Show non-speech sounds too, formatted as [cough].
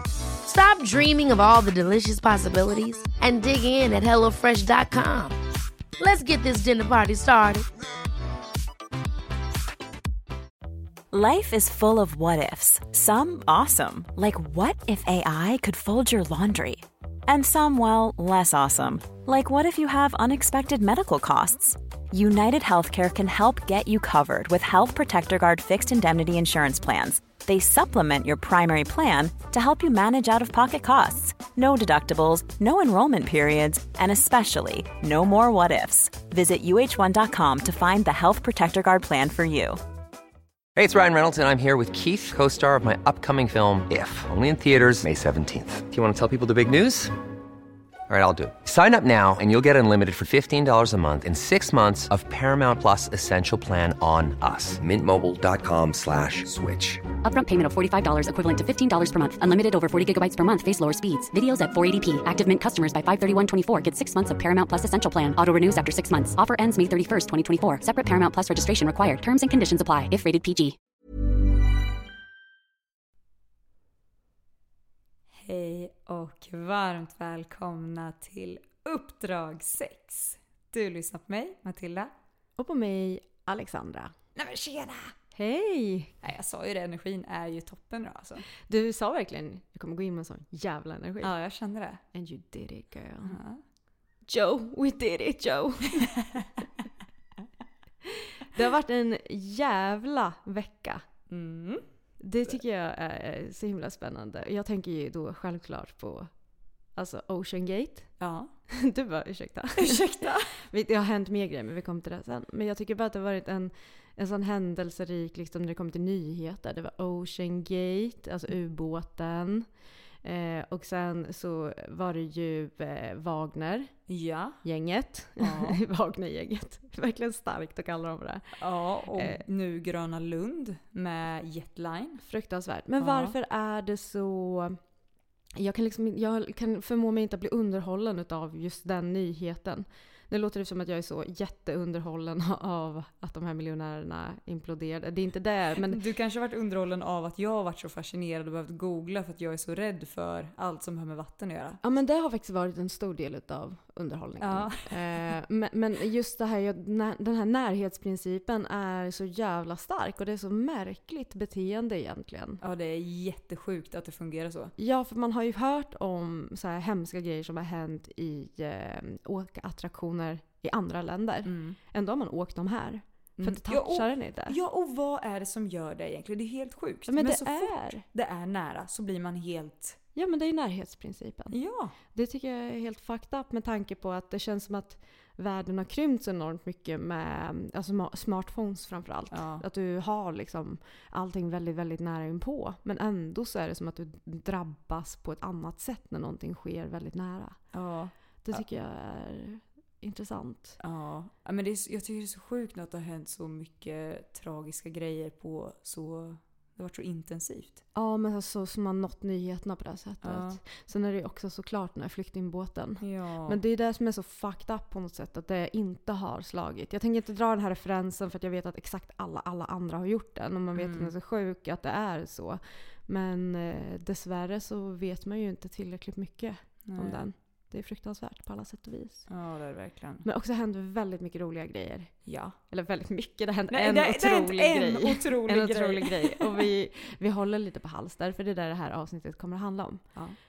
Stop dreaming of all the delicious possibilities and dig in at HelloFresh.com. Let's get this dinner party started. Life is full of what ifs. Some awesome, like what if AI could fold your laundry? And some, well, less awesome, like what if you have unexpected medical costs? United Healthcare can help get you covered with Health Protector Guard fixed indemnity insurance plans. They supplement your primary plan to help you manage out of pocket costs. No deductibles, no enrollment periods, and especially no more what ifs. Visit uh1.com to find the Health Protector Guard plan for you. Hey, it's Ryan Reynolds, and I'm here with Keith, co star of my upcoming film, If, only in theaters, May 17th. Do you want to tell people the big news? All right, I'll do. Sign up now and you'll get unlimited for $15 a month in six months of Paramount Plus Essential Plan on us. Mintmobile.com slash switch. Upfront payment of $45 equivalent to $15 per month. Unlimited over 40 gigabytes per month. Face lower speeds. Videos at 480p. Active Mint customers by 531.24 get six months of Paramount Plus Essential Plan. Auto renews after six months. Offer ends May 31st, 2024. Separate Paramount Plus registration required. Terms and conditions apply if rated PG. Hej och varmt välkomna till Uppdrag 6. Du lyssnar på mig, Matilda. Och på mig, Alexandra. Nej men tjena! Hej! Nej, jag sa ju det, energin är ju toppen nu alltså. Du sa verkligen du kommer gå in med en sån jävla energi. Ja, jag kände det. And you did it girl. Ja. Joe, we did it Joe! [laughs] det har varit en jävla vecka. Mm. Det tycker jag är så himla spännande. Jag tänker ju då självklart på alltså Ocean Gate. [laughs] Ja. Du bara ursäkta. Ursäkta? [laughs] Det har hänt mer grejer men vi kommer till det sen. Men jag tycker bara att det har varit en, en sån händelserik liksom när det kommer till nyheter. Det var Ocean Gate, alltså ubåten. Eh, och sen så var det ju eh, Wagner. Ja. Gänget. Ja. [laughs] Wagner-gänget. [laughs] Verkligen starkt att kalla dem det. Ja, och Eh. nu Gröna Lund med Jetline. Fruktansvärt. Men Ja. varför är det så... Jag kan, liksom, jag kan förmå mig inte att bli underhållen av just den nyheten. Nu låter det som att jag är så jätteunderhållen [laughs] av att de här miljonärerna imploderade. Det är inte det, men Du kanske har varit underhållen av att jag har varit så fascinerad och behövt googla för att jag är så rädd för allt som har med vatten att göra. Ja men det har faktiskt varit en stor del av underhållningen. Ja. Eh, men, men just det här, den här närhetsprincipen är så jävla stark och det är så märkligt beteende egentligen. Ja, det är jättesjukt att det fungerar så. Ja, för man har ju hört om så här hemska grejer som har hänt i eh, åkattraktioner i andra länder. Mm. Ändå har man åkt dem här. För Mm. det Ja, och- touchar den inte. Ja, och vad är det som gör det egentligen? Det är helt sjukt. Ja, men det så fort är. det är nära så blir man helt... Ja, men det är närhetsprincipen. Ja. Det tycker jag är helt fucked up med tanke på att det känns som att världen har krympt så enormt mycket med alltså, ma- smartphones framförallt. Ja. Att du har liksom allting väldigt, väldigt nära inpå. Men ändå så är det som att du drabbas på ett annat sätt när någonting sker väldigt nära. Ja. Det tycker jag är intressant. Ja. men det är, jag tycker det är så sjukt att det har hänt så mycket tragiska grejer på så... Det har varit så intensivt. Ja, men alltså, som har nått nyheterna på det sättet. Ja. Sen är det ju också såklart den här flyktingbåten. Ja. Men det är det som är så fucked up på något sätt, att det inte har slagit. Jag tänker inte dra den här referensen för att jag vet att exakt alla, alla andra har gjort den och man vet Mm. att den är så sjuk att det är så. Men eh, dessvärre så vet man ju inte tillräckligt mycket om Nej. den. Det är fruktansvärt på alla sätt och vis. Ja, det är det verkligen. Men också händer väldigt mycket roliga grejer. Ja. Eller väldigt mycket, det hänt Nej, en det- det har hänt otrolig en grej. otrolig [laughs] en grej. otrolig grej. Och vi, vi håller lite på halster för det är det det här avsnittet kommer att handla om. Ja.